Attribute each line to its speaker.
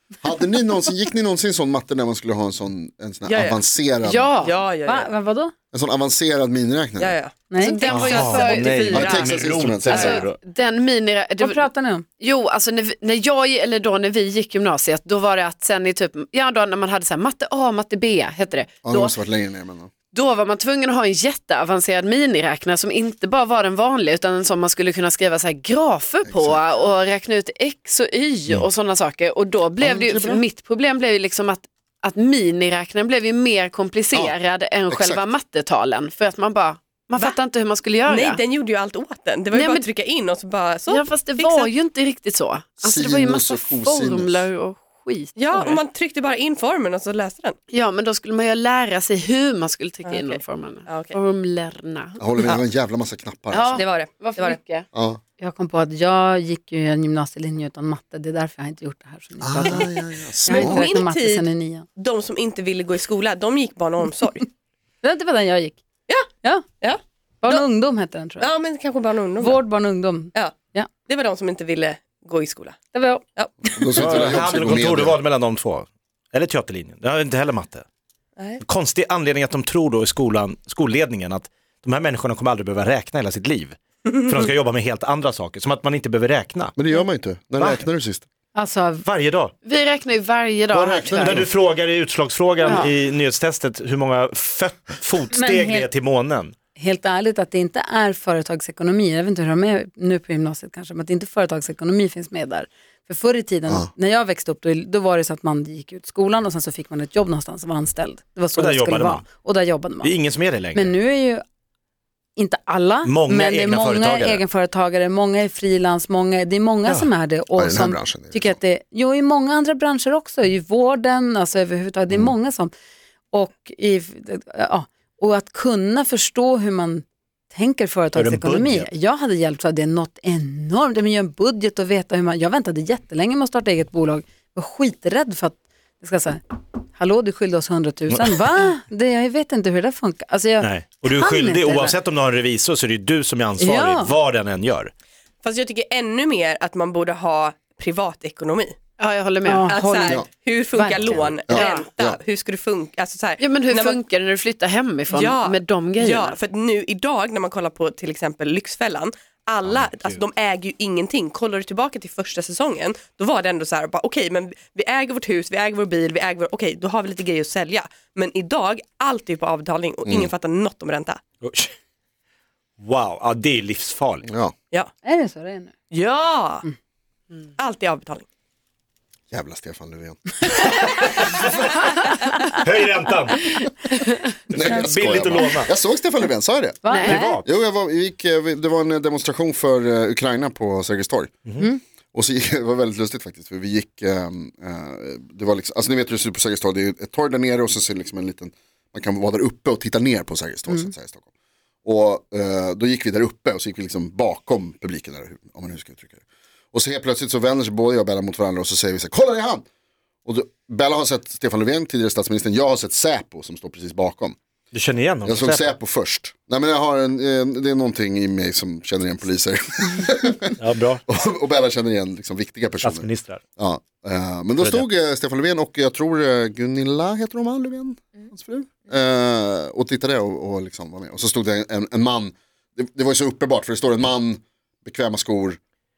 Speaker 1: Hade ni någonsin, gick ni någonsin sån matte när man skulle ha en sån, en sån här
Speaker 2: Ja, ja.
Speaker 1: avancerad,
Speaker 3: Ja,
Speaker 2: Ja, ja,
Speaker 4: Va,
Speaker 2: ja.
Speaker 4: va, vadå?
Speaker 1: en sån avancerad miniräknare?
Speaker 2: ja, ja.
Speaker 4: Nej.
Speaker 3: Så den var ju
Speaker 5: Jaha,
Speaker 3: för...
Speaker 5: nej.
Speaker 1: Ja, Texas
Speaker 5: Med
Speaker 1: Instruments.
Speaker 5: rot.
Speaker 1: säger du
Speaker 3: Alltså,
Speaker 1: då.
Speaker 3: den mini... Det,
Speaker 4: Vad pratar ni om?
Speaker 3: jo, alltså när, vi- när jag, eller då när vi gick gymnasiet, då var det att sen i typ, ja då när man hade så här matte A, matte B, hette det.
Speaker 1: Ja, det
Speaker 3: då,
Speaker 1: måste varit längre ner. Men, ja.
Speaker 3: då var man tvungen att ha en jätteavancerad miniräknare som inte bara var den vanliga utan en som man skulle kunna skriva så här grafer på och räkna ut x och y och sådana saker. Och då blev det ju, för mitt problem blev ju liksom att att miniräknaren blev ju mer komplicerad än
Speaker 1: exakt.
Speaker 3: själva mattetalen för att man bara, man fattar inte hur man skulle göra.
Speaker 2: Nej, den gjorde ju allt åt den. Det var ju
Speaker 3: Nej,
Speaker 2: bara
Speaker 3: men-
Speaker 2: att trycka in och så bara så.
Speaker 3: Ja fast det
Speaker 2: fixat.
Speaker 3: var ju inte riktigt så. Alltså det var ju
Speaker 1: Sinus
Speaker 3: massa
Speaker 1: och cosinus.
Speaker 3: formler och skit.
Speaker 2: Ja,
Speaker 3: var
Speaker 2: och
Speaker 3: det.
Speaker 2: man tryckte bara in formen och så läste den.
Speaker 3: ja men då skulle man ju lära sig hur man skulle trycka in
Speaker 2: okej.
Speaker 3: de formlerna.
Speaker 2: Ja, okej.
Speaker 3: Formlerna.
Speaker 1: Jag håller med, det var en jävla massa knappar. alltså.
Speaker 3: Ah, Ja,
Speaker 2: Det var det.
Speaker 3: Vad
Speaker 2: det var
Speaker 3: för
Speaker 2: det.
Speaker 3: mycket.
Speaker 1: Ja.
Speaker 4: Jag kom på att jag gick ju en gymnasielinje utan matte, det är därför jag inte gjort det här. Som ni
Speaker 1: Ah,
Speaker 4: pratar om.
Speaker 1: ja, ja.
Speaker 4: jag har inte
Speaker 1: Smart.
Speaker 2: Min
Speaker 4: räknat matte
Speaker 2: tid-
Speaker 4: sedan i nian.
Speaker 2: De som inte ville gå i skola, de gick barn och omsorg.
Speaker 4: Det det var den jag gick. Ja. ja.
Speaker 2: ja.
Speaker 4: Barn och ungdom hette den tror jag.
Speaker 2: ja, men kanske barn och ungdom.
Speaker 4: Vård, barn och ungdom.
Speaker 2: Ja.
Speaker 4: Ja.
Speaker 2: Det var de som inte ville gå i skola.
Speaker 4: Det var jag.
Speaker 1: Då sitter det här
Speaker 5: Handel och kontor, du valde mellan de två. Eller teaterlinjen. Det var inte heller matte.
Speaker 2: Nej.
Speaker 5: Konstig anledning att de tror då i skolan, skolledningen att de här människorna kommer aldrig behöva räkna hela sitt liv. För de ska jobba med helt andra saker. Som att man inte behöver räkna.
Speaker 1: Men det gör man ju inte. När
Speaker 5: Va?
Speaker 1: räknar du sist?
Speaker 4: Alltså,
Speaker 5: Varje dag.
Speaker 3: Vi räknar ju varje dag.
Speaker 1: Vad
Speaker 3: här,
Speaker 1: räknar
Speaker 3: tror
Speaker 5: När
Speaker 3: jag.
Speaker 5: du frågar i utslagsfrågan
Speaker 3: Ja.
Speaker 5: i nyhetstestet hur många fö-
Speaker 4: Men
Speaker 5: fotsteg
Speaker 4: helt-
Speaker 5: det är till månen.
Speaker 4: helt ärligt att det inte är företagsekonomi, jag vet inte hur de är nu på gymnasiet kanske, men att inte företagsekonomi finns med där. För förr i tiden, när jag växte upp, då, då var det så att man gick ut skolan och sen så fick man ett jobb någonstans och var anställd. Det var så
Speaker 5: Och där
Speaker 4: det skulle
Speaker 5: jobbade
Speaker 4: vara.
Speaker 5: man.
Speaker 4: Och där jobbade man.
Speaker 5: Det är ingen som är det längre.
Speaker 4: Men nu är ju inte alla,
Speaker 5: Många
Speaker 4: men det är
Speaker 5: egna
Speaker 4: många
Speaker 5: företagare.
Speaker 4: egenföretagare, många är frilans, många, det är många som är det.
Speaker 1: Ja,
Speaker 4: Och
Speaker 1: i den här
Speaker 4: som
Speaker 1: branschen är det
Speaker 4: tycker
Speaker 1: så.
Speaker 4: att det, jo i många andra branscher också, i vården, alltså överhuvudtaget,
Speaker 1: Mm.
Speaker 4: det är många som, och, i, ja, och att kunna förstå hur man tänker företagsekonomi.
Speaker 5: budget.
Speaker 4: Jag hade hjälpt av det något enormt, men göra en budget och veta hur man, jag väntade jättelänge med att starta eget bolag, var skiträdd för att jag ska säga, hallå du skyllde oss 100 000, va? Det, jag vet inte hur det där funkar. Alltså, jag,
Speaker 5: Nej. Och du är
Speaker 4: kan inte
Speaker 5: skyldig,
Speaker 4: det där.
Speaker 5: oavsett om du har en revisor så är det ju du som är ansvarig,
Speaker 4: Ja.
Speaker 5: vad den än gör.
Speaker 2: Fast jag tycker ännu mer att man borde ha privatekonomi.
Speaker 3: Ja, jag håller med.
Speaker 4: Ja.
Speaker 3: Ja.
Speaker 2: Att så
Speaker 4: håller
Speaker 2: här,
Speaker 1: med.
Speaker 2: Hur funkar
Speaker 4: Verkligen.
Speaker 2: lån,
Speaker 1: Ja.
Speaker 2: ränta,
Speaker 1: Ja.
Speaker 2: hur ska det funka? Alltså så här,
Speaker 3: men hur
Speaker 2: när man-
Speaker 3: funkar det när du flyttar hemifrån
Speaker 2: ja,
Speaker 3: med de grejerna?
Speaker 2: Ja, för att nu idag när man kollar på till exempel Lyxfällan, alla, alltså de äger ju ingenting. Kollar du tillbaka till första säsongen, då var det ändå så här, bara, okej men vi äger vårt hus, vi äger vår bil, vi äger vår, okej då har vi lite grejer att sälja. Men idag, allt är på avbetalning och ingen fattar något om ränta.
Speaker 5: Usch. Wow, ja, det är livsfarligt.
Speaker 1: Ja.
Speaker 2: Ja,
Speaker 4: Är det så det är nu?
Speaker 2: ja. allt är avbetalning.
Speaker 1: Jävla Stefan Löfven.
Speaker 5: Höj räntan!
Speaker 1: Nej, jag skojar
Speaker 5: Billigt att
Speaker 1: bara.
Speaker 5: låna.
Speaker 1: Jag såg Stefan Löfven, sa jag det?
Speaker 4: Va?
Speaker 3: Nej.
Speaker 5: Privat.
Speaker 1: Jo, jag var, vi gick, eh, vi- det var en eh, demonstration för eh, Ukraina på Sergels torg. Och så gick, det var väldigt lustigt faktiskt, för vi gick, ehm, eh, det var liksom, alltså ni vet hur det ser ut på Sergels torg, det är ett torg där nere och så ser det liksom en liten, man kan vara där uppe och titta ner på Sergels torg så att säga i Stockholm. Och eh, då gick vi där uppe och så gick vi liksom bakom publiken där, hur- om man nu ska uttrycka det. Och så helt plötsligt så vänder sig både jag och Bella mot varandra och så säger vi så här, kolla det är han! Och då, Bella har sett Stefan Löfven, tidigare statsministern, jag har sett Säpo som står precis bakom.
Speaker 5: Du känner igen honom?
Speaker 1: Jag såg Säpo först. Nej men jag har en, eh, det är någonting i mig som känner igen poliser.
Speaker 5: Ja, bra.
Speaker 1: och, och Bella känner igen liksom, viktiga personer.
Speaker 5: Statsministrar.
Speaker 1: Ja. eh, men då
Speaker 5: Det är det.
Speaker 1: stod eh, Stefan Löfven och jag tror eh, Gunilla heter hon va, Löfven? Hans fru. Eh, och tittade och, och liksom var med. Och så stod det en- en, en man, det, det var ju så uppenbart för det står en man, bekväma skor,